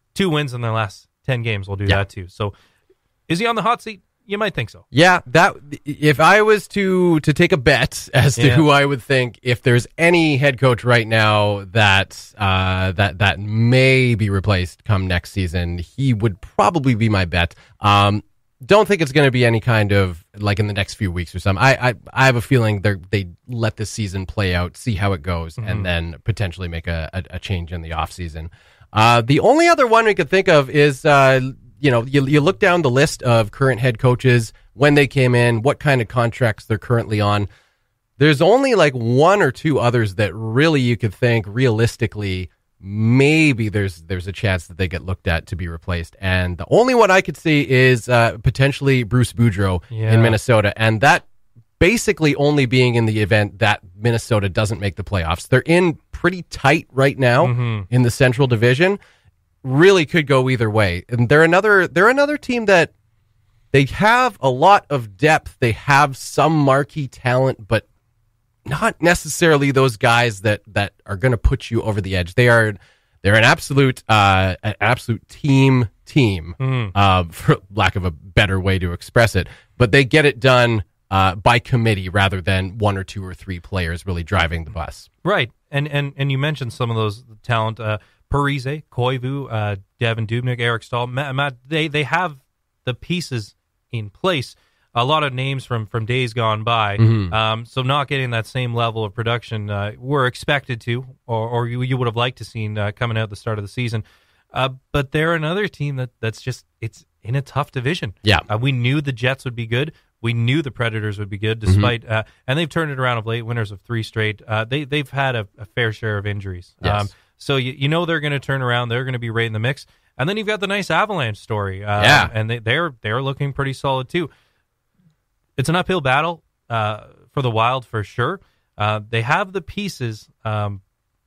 Two wins in their last 10 games will do Yeah. that too. So is he on the hot seat? You might think so. Yeah, that if I was to to take a bet as to Yeah. who I would think if there's any head coach right now that uh, that that may be replaced come next season, he would probably be my bet. Um, don't think it's going to be any kind of like in the next few weeks or something. I I, I have a feeling they they let this season play out, see how it goes, and then potentially make a, a, a change in the off season. Uh, the only other one we could think of is, uh, you know, you, you look down the list of current head coaches when they came in, what kind of contracts they're currently on. There's only like one or two others that really you could think realistically maybe there's there's a chance that they get looked at to be replaced. And the only one I could see is uh, potentially Bruce Boudreau Yeah. in Minnesota, and that basically only being in the event that Minnesota doesn't make the playoffs. They're in pretty tight right now in the Central Division. Really could go either way. And they're another they're another team that they have a lot of depth. They have some marquee talent, but not necessarily those guys that that are going to put you over the edge. They are they're an absolute uh, an absolute team team, uh, for lack of a better way to express it. But they get it done uh, by committee rather than one or two or three players really driving the bus. Right. And and and you mentioned some of those talent uh Parise, Koivu, uh Devan Dubnyk, Eric Staal, Matt, Matt they they have the pieces in place. A lot of names from from days gone by. Um, so not getting that same level of production uh, we're expected to, or, or you, you would have liked to seen uh, coming out at the start of the season. Uh, but they're another team that that's just it's in a tough division. Yeah. uh, we knew the Jets would be good. We knew the Predators would be good, despite uh, and they've turned it around of late. Winners of three straight. Uh, they they've had a, a fair share of injuries. Yes. So you, you know they're going to turn around. They're going to be right in the mix. And then you've got the nice Avalanche story. Uh, Yeah. and they, they're they're looking pretty solid too. It's an uphill battle uh, for the Wild for sure. Uh, they have the pieces, um,